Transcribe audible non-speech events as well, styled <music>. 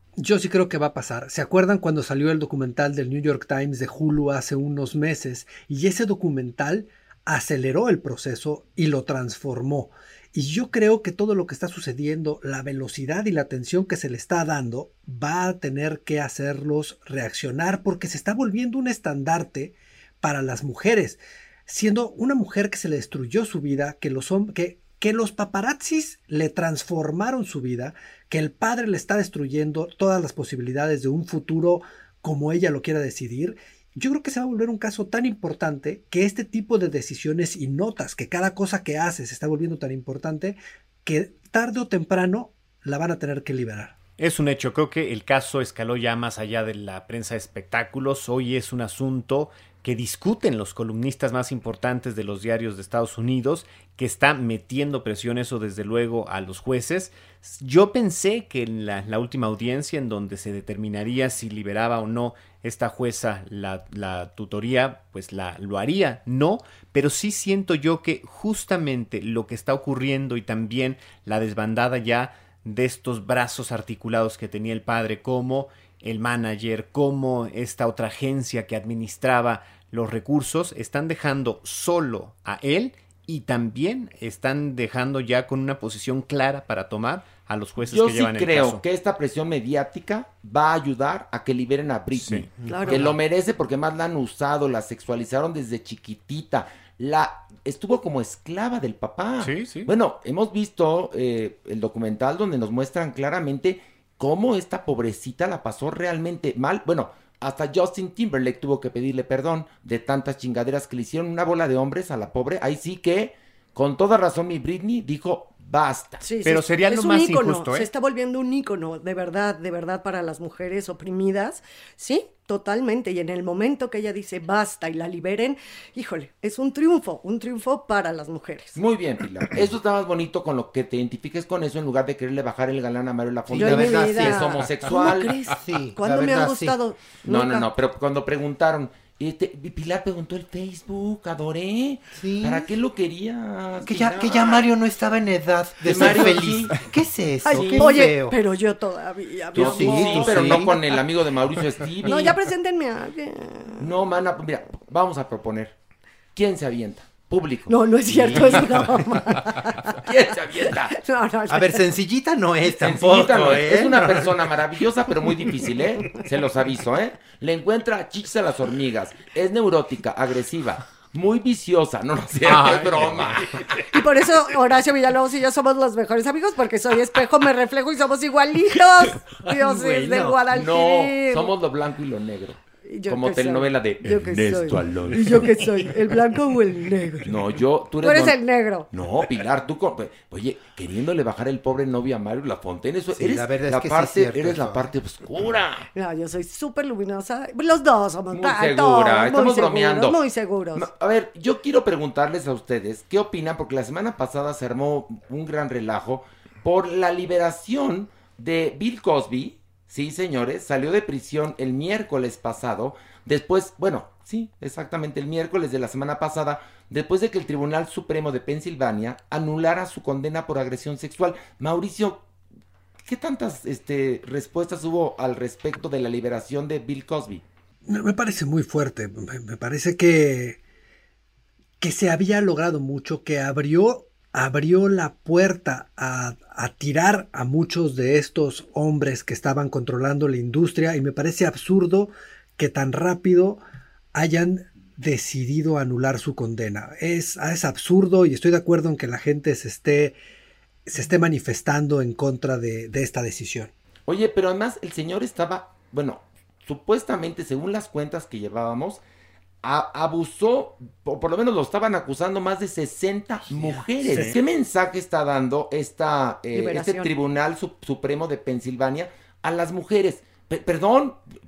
Yo sí creo que va a pasar. ¿Se acuerdan cuando salió el documental del New York Times de Hulu hace unos meses? Y ese documental aceleró el proceso y lo transformó. Y yo creo que todo lo que está sucediendo, la velocidad y la atención que se le está dando, va a tener que hacerlos reaccionar porque se está volviendo un estandarte para las mujeres, siendo una mujer que se le destruyó su vida, que los que que los paparazzis le transformaron su vida, que el padre le está destruyendo todas las posibilidades de un futuro como ella lo quiera decidir. Yo creo que se va a volver un caso tan importante que este tipo de decisiones y notas, que cada cosa que hace se está volviendo tan importante, que tarde o temprano la van a tener que liberar. Es un hecho, creo que el caso escaló ya más allá de la prensa de espectáculos. Hoy es un asunto que discuten los columnistas más importantes de los diarios de Estados Unidos, que está metiendo presión eso desde luego a los jueces. Yo pensé que en la, última audiencia en donde se determinaría si liberaba o no esta jueza la, la tutoría, pues la, lo haría, no, pero sí siento yo que justamente lo que está ocurriendo y también la desbandada ya de estos brazos articulados que tenía el padre, como el manager, como esta otra agencia que administraba los recursos, están dejando solo a él y también están dejando ya con una posición clara para tomar a los jueces Yo que sí llevan el creo caso. que esta presión mediática va a ayudar a que liberen a Britney. Sí. Claro. Que lo merece porque más la han usado, la sexualizaron desde chiquitita. La estuvo como esclava del papá. Sí, sí. Bueno, hemos visto eh, el documental donde nos muestran claramente cómo esta pobrecita la pasó realmente mal. Bueno, hasta Justin Timberlake tuvo que pedirle perdón de tantas chingaderas que le hicieron una bola de hombres a la pobre. Ahí sí que, con toda razón, mi Britney dijo basta. Sí, sí, es un ícono, ¿eh? Se está volviendo un ícono, de verdad, de verdad, para las mujeres oprimidas. Sí, totalmente. Y en el momento que ella dice basta y la liberen, híjole, es un triunfo, un triunfo para las mujeres. Muy bien, Pilar. <clears throat> Eso está más bonito con lo que te identifiques con eso en lugar de quererle bajar el galán a Mario verdad, vida- sí, es homosexual. ¿Cómo crees? Sí, ¿Cuándo la me ha verdad, sí. gustado? No, Nunca. no, no, pero cuando preguntaron, este, Pilar preguntó el Facebook, adoré. ¿Para qué lo querías? Que ya, que ya Mario no estaba en edad de ser Mario feliz. sí. ¿Qué es eso? Ay, Qué oye, feo. pero yo todavía. Tú sí, pero no con el amigo de Mauricio Stevie. No, ya preséntenme a alguien. No, mana, mira, vamos a proponer. ¿Quién se avienta? Público. No, no es cierto, es broma. ¿Quién se avienta? No, no, A ver, sencillita no es tampoco, Sencillita no es. ¿eh? Es una persona maravillosa, pero muy difícil, ¿eh? Se los aviso, ¿eh? Le encuentra chichis a las hormigas. Es neurótica, agresiva, muy viciosa. No, no sé, Ay, es broma. Y por eso Horacio Villalobos y yo somos los mejores amigos, porque soy espejo, me reflejo y somos igualitos. <laughs> Dios es de No, Guadalquivir. somos lo blanco y lo negro. ¿Y yo Como soy? telenovela de ¿Yo qué Ernesto? Alonso. ¿Y yo qué soy? ¿El blanco o el negro? No, yo, tú Tú eres, eres don- el negro. No, Pilar, tú, con- oye, queriéndole bajar el pobre novio a Mario Lafontaine, eso Sí, eres la verdad es la que sí parte, es cierto eres eso, la ¿eh? parte oscura. No, yo soy súper luminosa. Los dos somos Muy segura, todos muy estamos seguros, bromeando. Muy seguros. No, A ver, yo quiero preguntarles a ustedes qué opinan, porque la semana pasada se armó un gran relajo por la liberación de Bill Cosby. Sí, señores, salió de prisión el miércoles pasado. Después, bueno, sí, exactamente el miércoles de la semana pasada, después de que el Tribunal Supremo de Pensilvania anulara su condena por agresión sexual. Mauricio, ¿Qué tantas este, respuestas hubo al respecto de la liberación de Bill Cosby? Me parece muy fuerte. Me parece que, que se había logrado mucho, que abrió, abrió la puerta a, a tirar a muchos de estos hombres que estaban controlando la industria y me parece absurdo que tan rápido hayan decidido anular su condena. Es, es absurdo y estoy de acuerdo en que la gente se esté, se esté manifestando en contra de, de esta decisión. Oye, pero además el señor estaba, bueno, supuestamente, según las cuentas que llevábamos, a- abusó, o por lo menos lo estaban acusando más de 60 mujeres. Sí. ¿Qué mensaje está dando esta, eh, este. Tribunal Sup- Supremo de Pensilvania a las mujeres? Pe- perdón,